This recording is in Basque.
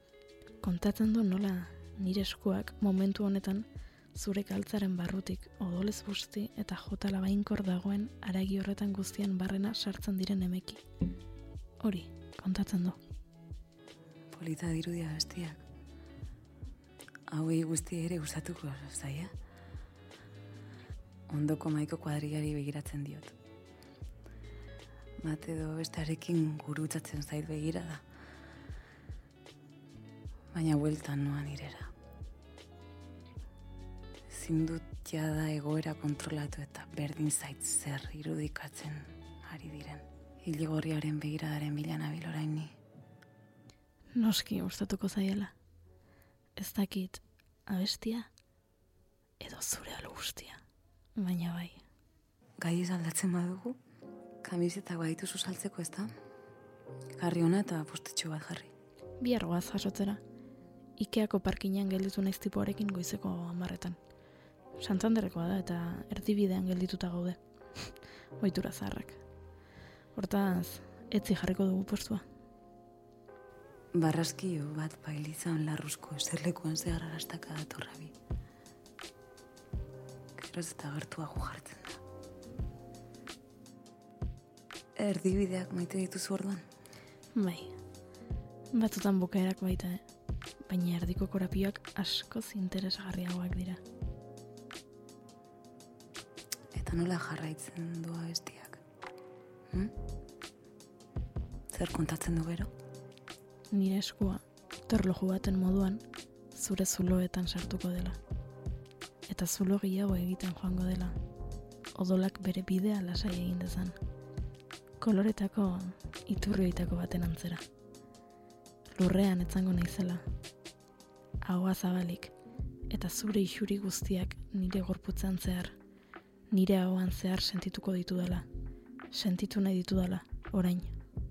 Kontatzen du nola nire eskuak momentu honetan zure kaltzaren barrutik odolez busti eta jota labainkor dagoen aragi horretan guztian barrena sartzen diren emeki. Hori, kontatzen du. Polita dirudia bestiak. Hauei guzti ere gustatuko zaia. Ondoko maiko kuadriari begiratzen diot. Bat edo bestarekin gurutzatzen zait begira da. Baina bueltan noan irera. Ezin dut jada egoera kontrolatu eta berdin zait zer irudikatzen ari diren. Iligorriaren begiradaren bila nabil orain ni. Noski gustatuko zaiela. Ez dakit abestia edo zure alo guztia. Baina bai. Gai ez aldatzen badugu, kamisetak badituzu saltzeko ez da? Jarri hona eta postetxo bat jarri. Bihar goaz jasotzera. Ikeako parkinean gelditu naiz tipoarekin goizeko amarretan. Santanderrekoa da eta erdibidean geldituta gaude. Oitura zaharrak. Hortaz, etzi jarriko dugu postua. Barraskio bat bailizan larruzko eserlekuan zehar arastaka datorra bi. Geroz eta gertuago jartzen da. erdibideak maite dituzu orduan. Bai, batzutan bukaerak baita, eh? Baina erdiko korapioak askoz interesgarriagoak dira. Eta nola jarraitzen doa bestiak? Hm? Zer kontatzen du gero? Nire eskua, terloju baten moduan, zure zuloetan sartuko dela. Eta zulo gehiago egiten joango dela. Odolak bere bidea lasai egin dezan. Koloretako iturrioitako baten antzera. Lurrean etzango naizela. Ahoa zabalik eta zure isuri guztiak nire gorputzan zehar. Nire ahoan zehar sentituko ditu dela. Sentitu nahi ditu dela, orain.